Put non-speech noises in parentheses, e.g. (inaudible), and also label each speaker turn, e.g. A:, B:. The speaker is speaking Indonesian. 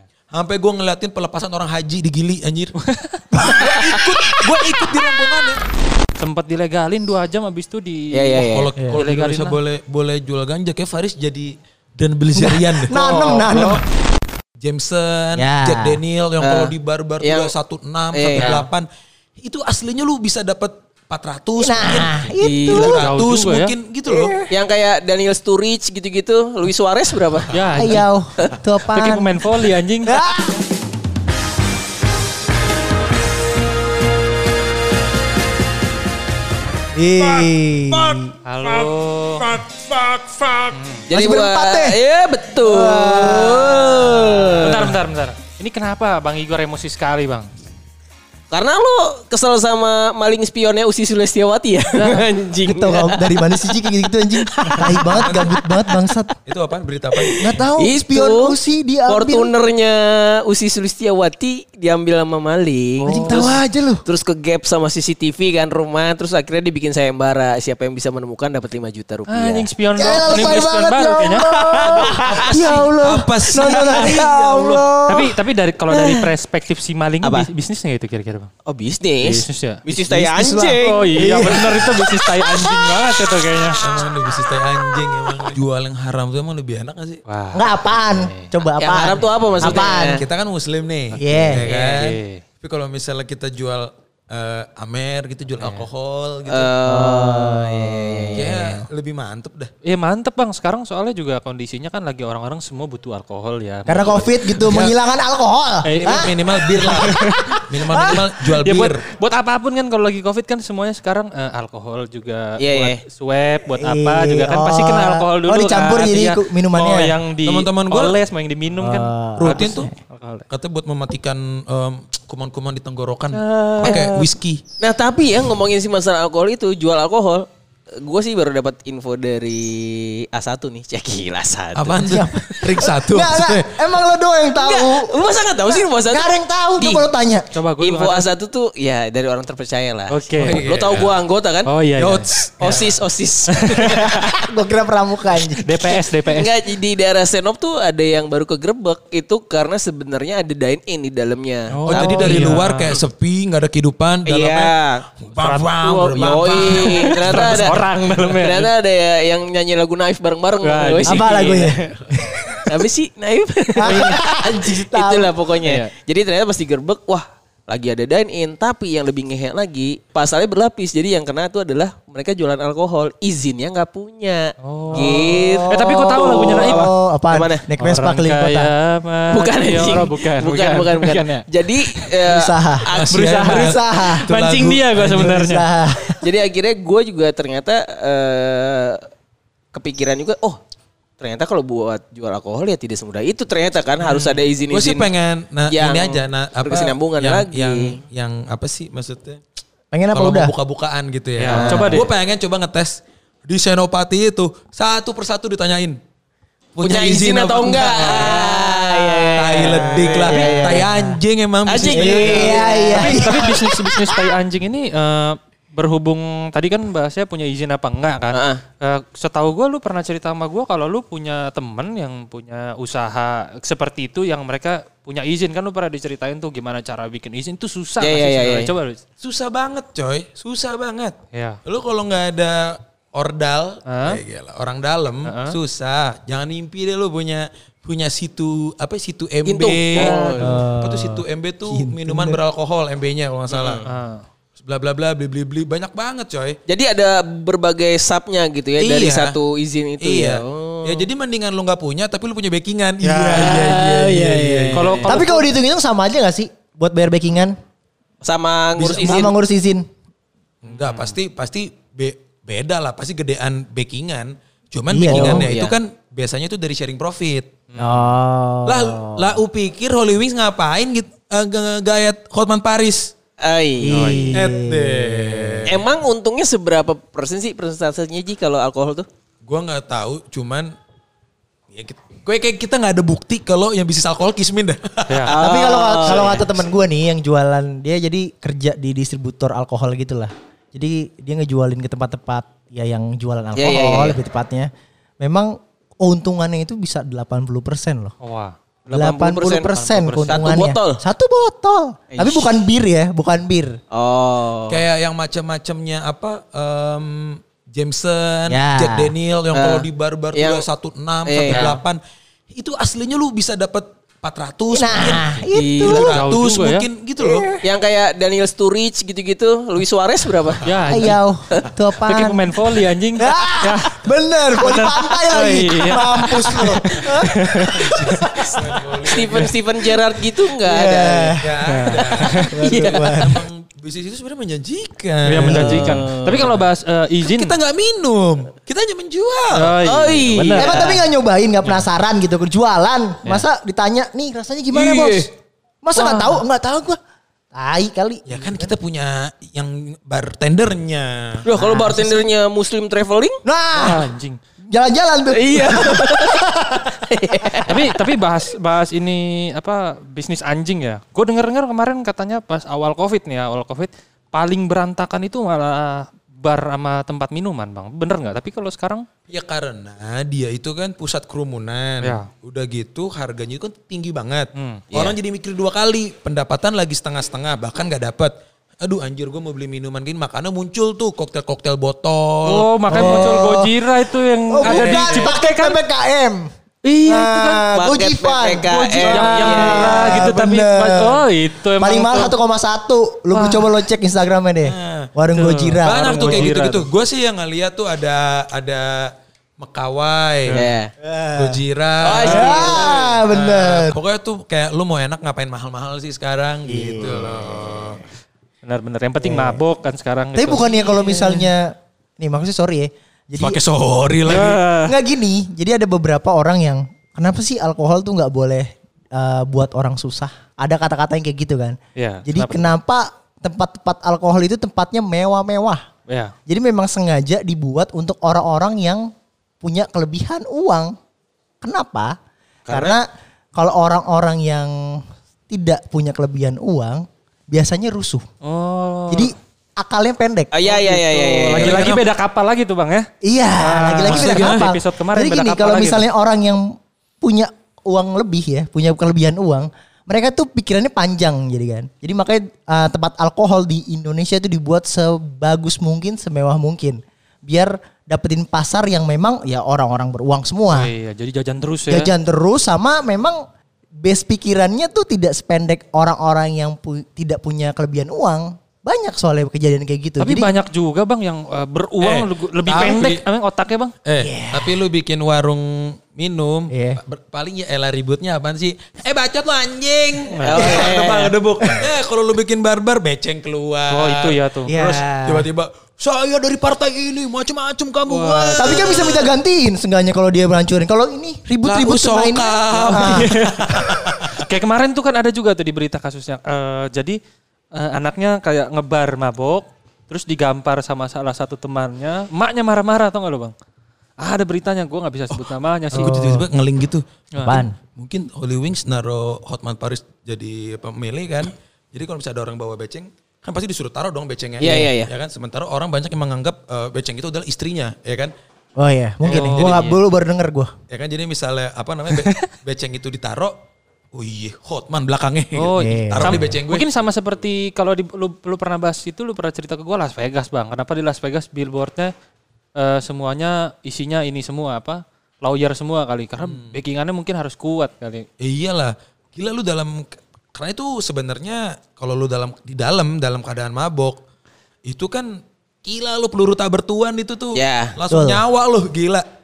A: sampai gue ngeliatin pelepasan orang haji di Gili anjir ikut gue ikut di ya. rombongannya
B: Sempat dilegalin dua jam habis itu di
C: Iya, iya, iya.
A: kalau kalau di Indonesia
B: Ilegalin lah.
A: boleh boleh jual ganja kayak Faris jadi dan Belzerian deh.
C: Nanem, nanem.
A: Jameson,
C: Ya.
A: Jack Daniel yang kalau
C: Eh,
A: di bar-bar
C: yang-
A: tuh 16,
C: iya.
A: 18 itu aslinya lu bisa dapat 400
C: Nah,
A: mungkin
C: itu.
A: 700
B: Gila. Jauh juga ya.
A: mungkin gitu loh.
C: Yang kayak Daniel Sturridge gitu-gitu, Luis Suarez berapa?
B: Ya, anjing.
D: Ayo, itu
B: Itu kayak
D: apaan?
B: pemain volley
D: (laughs)
B: anjing.
C: Iya.
D: Ih.
B: Halo.
C: Jadi
D: Masih berempat ya?
C: buat-
D: deh.
C: Iya, betul.
B: Bentar, bentar, bentar. Ini kenapa Bang Igor emosi sekali, Bang?
C: Karena lo kesel sama maling spionnya Usi Sulistiawati ya? (laughs) Anjing.
D: Gitu kamu dari mana sih Ji kayak gitu anjing? Tai banget, gabut banget bangsat.
A: Itu apaan berita apa?
D: Enggak tahu spion Usi diambil.
C: Fortunernya Usi Sulistiawati diambil sama maling.
D: Oh. Anjing tahu aja lu.
C: Terus ke gap sama CCTV kan rumah, terus akhirnya dibikin sayembara. Siapa yang bisa menemukan dapat 5 juta rupiah.
B: Anjing spion baru.
D: Ya
B: Ini
D: lebay
B: beli spion
D: banget
B: baru
D: ya
B: kayaknya.
D: Allah. Ya Allah.
A: Apa sih?
D: No, no, no.
A: Ya
D: Ya Allah.
B: Tapi tapi dari kalau dari perspektif si maling
C: Apa?
B: bisnisnya itu kira-kira, Bang?
C: Oh bisnis.
B: Bisnis ya?
C: Bisnis tai
D: Bisnis lah.
C: anjing.
B: Oh iya benar itu bisnis tai
C: (laughs)
B: anjing banget itu kayaknya.
A: Emang lu bisa stay anjing emang jual yang haram tuh emang lebih enak gak sih?
B: Wah.
D: Enggak apaan? Coba apaan?
C: Yang haram tuh apa maksudnya?
D: Apaan?
A: Kita kan muslim nih.
D: Iya.
A: ya kan?
B: Iya.
A: Tapi kalau misalnya kita jual eh, amer gitu,
B: Iya.
A: jual alkohol
B: Eh,
A: gitu. Kayaknya lebih mantep dah.
B: Iya mantep bang, sekarang soalnya juga kondisinya kan lagi orang-orang semua butuh alkohol ya.
D: Karena Ah. covid gitu menghilangkan alkohol.
B: Eh,
D: Hah?
A: Minimal bir
D: (laughs)
A: lah. minimal
B: (laughs)
A: minimal jual
B: Ya buat,
A: bir.
B: buat apapun kan kalau lagi covid kan semuanya sekarang eh, alkohol juga
C: Iya,
B: buat swab buat apa
D: Iya,
B: juga kan pasti kena
D: oh.
B: alkohol
D: Oh,
B: dulu
D: dicampur
B: kan.
D: jadi
B: Iya.
D: ku- minumannya. ya? Ah.
B: Mau yang di
A: Teman-teman gua-
B: oles, mau yang diminum kan.
A: Rutin tuh.
B: Alkohol.
A: Katanya buat mematikan em, kuman-kuman di tenggorokan.
B: Eh.
A: Pakai whisky.
C: Nah tapi ya ngomongin si masalah alkohol itu jual alkohol, gue sih baru dapat info dari A1 nih, cek gila satu.
A: Apaan tuh? Ring satu.
D: Enggak, enggak. Emang lo doang yang tahu.
C: Lu masa nggak tahu sih info A1?
D: Enggak ada yang tahu tuh
C: Di,
D: kalau tanya.
B: Coba gue.
C: info A1 tuh ya dari orang terpercaya lah.
B: Oke.
C: Lo tau gue anggota kan?
A: Ya,
B: Oh iya. iya.
A: Yots.
C: Osis,
B: (laughs)
C: osis.
D: Gue kira pramuka anjing.
B: DPS, DPS.
C: Enggak di daerah Senop tuh ada yang baru kegerebek itu karena sebenarnya ada dine in di dalamnya.
A: Oh, jadi dari
B: iya.
A: luar kayak sepi, nggak ada kehidupan. Dalamnya.
C: Iya.
A: Wow, wow,
C: Wow, yoi. Ternyata ada
B: 100 orang dalamnya.
C: Ternyata ada ya yang nyanyi lagu Naif bareng-bareng.
B: Wah,
C: Yoi.
D: Apa lagunya?
C: Tapi sih
B: (laughs)
C: Naif.
D: Anjing tahu.
C: Itulah pokoknya.
B: Iya.
C: Jadi ternyata pas digerbek, wah lagi ada dine in tapi yang lebih ngehe lagi pasalnya berlapis jadi yang kena itu adalah mereka jualan alkohol izinnya nggak punya gitu
B: Eh, tapi kok tahu lagunya Naif?
D: Oh, apaan?
C: Gimana?
D: Naik Vespa
B: Orang
D: keliling kota.
B: kaya mati
C: bukan anjing.
B: orang, Iya, bukan,
C: bukan bukan, bukan.
B: ya.
C: jadi eh,
D: Usaha.
C: ak-
A: Berusaha.
D: Berusaha.
A: Itu
B: Mancing
A: lagu.
B: dia gue sebenarnya.
D: Berusaha.
C: jadi akhirnya gue juga ternyata eh, kepikiran juga oh ternyata kalau buat jual alkohol ya tidak semudah itu ternyata kan harus ada izin izin
A: Gue Hmm. sih pengen nah,
C: yang
A: ini aja nah, apa
C: berkesinambungan
A: yang,
C: lagi.
A: yang yang apa sih maksudnya?
D: Pengen apa
A: Kalau
D: udah?
A: mau buka-bukaan gitu ya.
B: Ya, coba deh.
A: Gue pengen coba ngetes di Senopati itu satu persatu ditanyain
C: punya izin atau enggak, Ah, iya, iya, iya.
A: Tai ledik lah, tai anjing emang
C: Anjing.
A: bisnis.
D: Iya, iya.
B: ya. tapi, tapi bisnis bisnis tai anjing ini eh, berhubung tadi kan bahasnya punya izin apa enggak kan?
C: Heeh.
B: Eh, setahu gue lu pernah cerita sama gue kalau lu punya temen yang punya usaha seperti itu yang mereka punya izin kan lu pernah diceritain tuh gimana cara bikin izin itu susah
C: Iya,
B: nggak sih
C: iya, iya,
B: sebenarnya?
C: iya.
B: coba lu.
A: Susah banget coy, susah banget.
B: Iya.
A: Lu kalau nggak ada ordal,
B: Hah?
A: eh, gila, orang dalam susah. Jangan mimpi deh lu punya punya situ apa ya, situ MB.
C: Gintung.
A: gitu. Apa tuh situ MB tuh minuman beralkohol MB-nya kalau nggak salah.
B: Ah.
A: Bla bla bla beli beli beli banyak banget coy.
C: jadi ada berbagai subnya gitu ya dari
A: Iya.
C: satu izin itu
A: iya.
C: ya Oh.
A: Ya
C: Ya.
A: jadi mendingan lu nggak punya tapi lu punya backingan. Iya
D: iya, iya.
B: Kalau
D: Tapi kalau dihitung-hitung sama aja gak sih? Buat bayar backingan?
C: sama ngurus izin
D: Sama ngurus izin.
A: Enggak, pasti pasti be- beda lah, pasti gedean backingan. Cuman
D: Iya
A: backingannya
C: dong.
A: itu
C: Iya.
A: kan biasanya itu dari sharing profit.
D: Oh.
A: Lah lah u pikir Holy Wings ngapain gitu eh, nge- gayat Hotman Paris.
C: Ay.
A: Oh, Et deh.
C: Ah, iya. Emang untungnya seberapa persen sih persentasenya Ji kalau alkohol tuh?
A: Gua nggak tahu, cuman ya kita, gue kayak kita nggak ada bukti kalau yang bisnis alkohol kismin dah.
D: Tapi kalau kalau kata temen gue nih yang jualan dia jadi kerja di distributor alkohol gitu lah. Jadi dia ngejualin ke tempat-tempat ya yang jualan alkohol
C: Iya, iya, iya.
D: lebih tepatnya. Memang keuntungannya itu bisa 80% loh.
B: Wah.
D: 80%,
C: 80%.
D: keuntungannya.
C: Satu botol.
D: Satu botol. Tapi
C: Eish.
D: bukan bir ya, bukan bir.
C: Oh.
A: Kayak yang macam-macamnya apa em, Jameson,
D: Ya.
A: Jack Daniel yang kalau di bar-bar
C: Yang-
A: juga 16,
C: Iya.
A: 18 itu aslinya lu bisa dapat 400
D: Nah,
A: mungkin
D: itu.
B: Gila. Jauh
A: 700
B: juga ya.
A: mungkin gitu loh.
C: Yang kayak Daniel Sturridge gitu-gitu, Luis Suarez berapa?
A: (laughs)
B: Ya. anjing.
D: Ayo, itu Iya, apaan? Ah.
B: Pakai pemain volley anjing. ya.
D: Bener, voli
B: Bener.
D: pantai
B: Oh,
D: lagi.
B: iya.
D: Mampus lu.
C: Steven Steven Gerrard gitu enggak ada.
A: Ya, ada.
D: Iya.
A: Emang bisnis itu sebenarnya menjanjikan.
B: Yang Ya, menjanjikan.
D: Iya.
B: Tapi kalau bahas eh, izin. eh,
A: Kita nggak minum, kita hanya menjual.
B: Ya.
C: Oh, iya.
B: bener.
D: Emang tapi gak nyobain, gak penasaran gitu kejualan. Masa ditanya, nih rasanya gimana
A: Iya.
D: bos? Masa nggak tahu? Nggak tahu gua. Tai kali.
A: Ya kan kita punya yang bartendernya.
C: Loh, kalau bartendernya Muslim traveling?
B: Ah,
D: Nah,
B: Anjing.
D: jalan-jalan tuh.
C: Iya.
B: tapi tapi bahas bahas ini apa bisnis anjing ya. Gue denger dengar kemarin katanya pas awal covid nih ya, awal covid paling berantakan itu malah bar sama tempat minuman bang. Bener nggak? Tapi kalau sekarang
A: Ya karena dia itu kan pusat kerumunan.
B: Ya.
A: Udah gitu harganya itu kan tinggi banget. Orang jadi mikir dua kali, pendapatan lagi setengah-setengah bahkan nggak dapat. Aduh anjir gue mau beli minuman gini makanya muncul tuh koktel-koktel botol.
B: oh makanya muncul Gojira itu yang
D: Oh,
B: ada di
D: bukan,
B: Cipete
D: pakai
B: kan?
D: PPKM.
B: Iya itu kan.
D: Nah,
C: Paket
D: Gojifan.
C: PPKM.
D: Gojifan.
B: Yang, yang
D: Iya,
B: murah gitu tapi
D: bener.
B: oh itu emang
D: Paling mahal
B: tuh.
D: 1,1. Lu coba lo cek Instagramnya deh. Warung Gojira.
A: Banyak tuh kayak
B: Gojira
A: gitu-gitu. Gue sih yang ngeliat tuh ada ada Mekawai,
C: Iya.
A: Gojira.
C: Oh, iya.
D: Ah, bener.
A: Nah, pokoknya tuh kayak lu mau enak ngapain mahal-mahal sih sekarang
D: Iya.
A: gitu loh.
B: Benar-benar yang penting mabok kan sekarang.
D: Tapi
B: gitu.
D: bukannya kalau misalnya nih maksudnya sorry ya. Jadi Ya.
A: Pakai sorry
B: Iya.
A: lagi.
D: nggak gini. Jadi ada beberapa orang yang kenapa sih alkohol tuh nggak boleh eh, buat orang susah? Ada kata-kata yang kayak gitu kan.
B: Iya,
D: Jadi kenapa tempat-tempat alkohol itu tempatnya mewah-mewah?
B: Ya.
D: Jadi memang sengaja dibuat untuk orang-orang yang punya kelebihan uang. Kenapa? Karena, kalau orang-orang yang tidak punya kelebihan uang biasanya rusuh.
B: Oh.
D: Jadi akalnya pendek.
C: Ah, iya iya iya iya. iya.
B: Lagi-lagi beda kapal lagi tuh bang ya.
D: Iya, lagi-lagi
B: maksudnya
D: beda
B: gimana?
D: kapal.
B: Episode kemarin
D: Jadi
B: beda
D: gini,
B: kapal
D: kalau
B: lagi
D: misalnya orang yang punya uang lebih ya, punya kelebihan uang, mereka tuh pikirannya panjang jadi kan. Jadi makanya uh, tempat alkohol di Indonesia itu dibuat sebagus mungkin, semewah mungkin. Biar dapetin pasar yang memang ya orang-orang beruang semua.
B: Iya, jadi jajan terus ya.
D: Jajan terus sama memang base pikirannya tuh tidak sependek orang-orang yang pu- tidak punya kelebihan uang. Banyak soalnya kejadian kayak gitu.
B: Tapi
D: Jadi-
B: banyak juga bang yang eh, beruang
A: Eh,
B: lu- lebih
A: tapi-
B: pendek, emang otaknya bang.
A: Eh, tapi lu bikin warung minum,
D: Iya.
A: ba- paling ya elah ributnya apaan sih? Eh bacot lu
D: (laughs)
A: anjing.
C: Oh, iya.
A: Tebak debuk. Eh kalau lu bikin barbar beceng keluar.
B: Oh itu ya tuh.
D: Iya.
A: Terus tiba-tiba saya dari partai ini macem-macem kamu. Wah.
D: Tapi kan bisa minta gantiin seenggaknya kalau dia berhancurin. Kalau ini ribut-ribut
A: Lah,
D: mainnya.
A: usokap.
D: Ah.
A: (laughs)
B: Kayak kemarin tuh kan ada juga tuh di berita kasusnya. Eh, jadi eh, anaknya kayak ngebar mabok, terus digampar sama salah satu temannya. Emaknya marah-marah tau gak lu bang? Ah, ada beritanya, gue nggak bisa sebut namanya sih.
A: Gue tiba-tiba ngeling gitu.
D: Apaan?
A: Mungkin Holy Wings naro Hotman Paris jadi pemilih kan. Jadi kalau misalnya ada orang bawa beceng, kan pasti disuruh taruh dong becengnya.
C: Iya, iya, iya.
A: Ya kan sementara orang banyak yang menganggap eh, beceng itu adalah istrinya, ya kan?
D: Oh iya, mungkin ya. Gua nggak dulu baru denger gua.
A: Ya kan jadi misalnya apa namanya be- (laughs) beceng itu ditaruh, oh iya Hotman belakangnya.
B: Oh,
D: Iya.
A: (laughs) taruh
B: Sam-
A: di beceng gue.
B: Mungkin sama seperti kalau di, lu, lu pernah bahas itu, lu pernah cerita ke gue Las Vegas bang. Kenapa di Las Vegas billboardnya eh, semuanya isinya ini semua apa? Lawyer semua kali. Karena backingannya mungkin harus kuat kali.
A: Iyalah, gila lu dalam karena itu sebenarnya kalau lu dalam di dalam dalam keadaan mabok itu kan gila lu peluru tak bertuan itu tuh.
C: Ya.
A: Langsung
D: Betul.
A: nyawa lu gila.